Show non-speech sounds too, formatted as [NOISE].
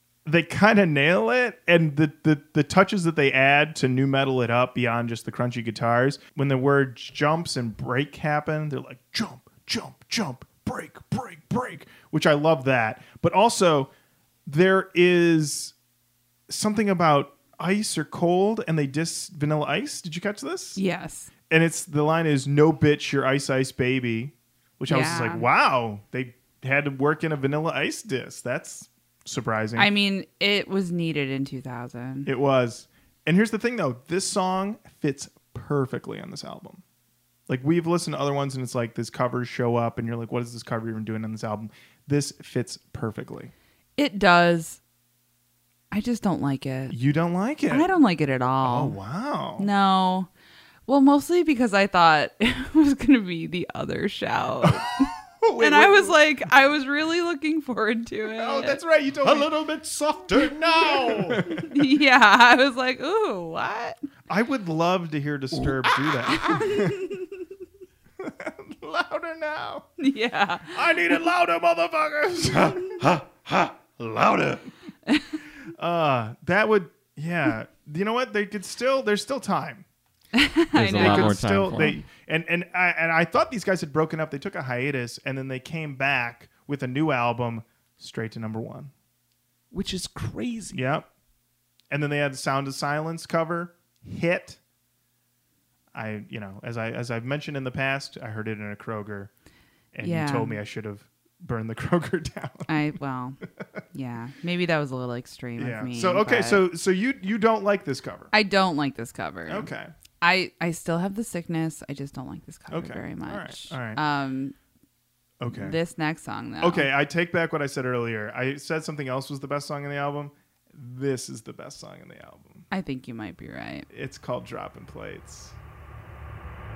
they kind of nail it and the, the the touches that they add to new metal it up beyond just the crunchy guitars when the word jumps and break happen they're like jump jump jump break break break which i love that but also there is something about ice or cold and they diss vanilla ice did you catch this Yes. and it's the line is "No bitch, your Ice Ice Baby," which I was just Yeah. like, "Wow, they had to work in a Vanilla Ice disc. That's surprising." I mean, it was needed in 2000. It was. And here's the thing though, this song fits perfectly on this album. Like we've listened to other ones and it's like these covers show up and you're like, what is this cover even doing on this album? This fits perfectly. It does. I just don't like it. You don't like it. I don't like it at Oh all. wow. No. Well, mostly because I thought [LAUGHS] it was going to be the other shout. [LAUGHS] Wait, and wait, I was like, I was really looking forward to it. Oh, [LAUGHS] that's right. You don't A little bit softer now. yeah, I was like, ooh, what? [LAUGHS] [LAUGHS] I would love to hear Disturbed do that. [LAUGHS] [LAUGHS] louder now. Yeah. I need it louder, motherfuckers. Louder. [LAUGHS] uh, that would yeah. You know what? They could still there's still time. There's know. a lot could more time still for they him. and and I, and I thought these guys had broken up. They took a hiatus and then they came back with a new album straight to number one. which is crazy. Yep. And then they had Sound of Silence cover hit. I you know as I as I've mentioned in the past, I heard it in a Kroger, and Yeah. you told me I should have burned the [LAUGHS] Kroger down. I, well, yeah. Maybe that was a little extreme yeah. of me. so okay, but so so you you don't like this cover? I don't like this cover. okay. I, I still have the sickness. I just don't like this cover Okay. very All much. right. All right. Um, Okay. This next song, though. Okay, I take back what I said earlier. I said something else was the best song in the album. This is the best song in the album. I think you might be right. It's called Dropping Plates.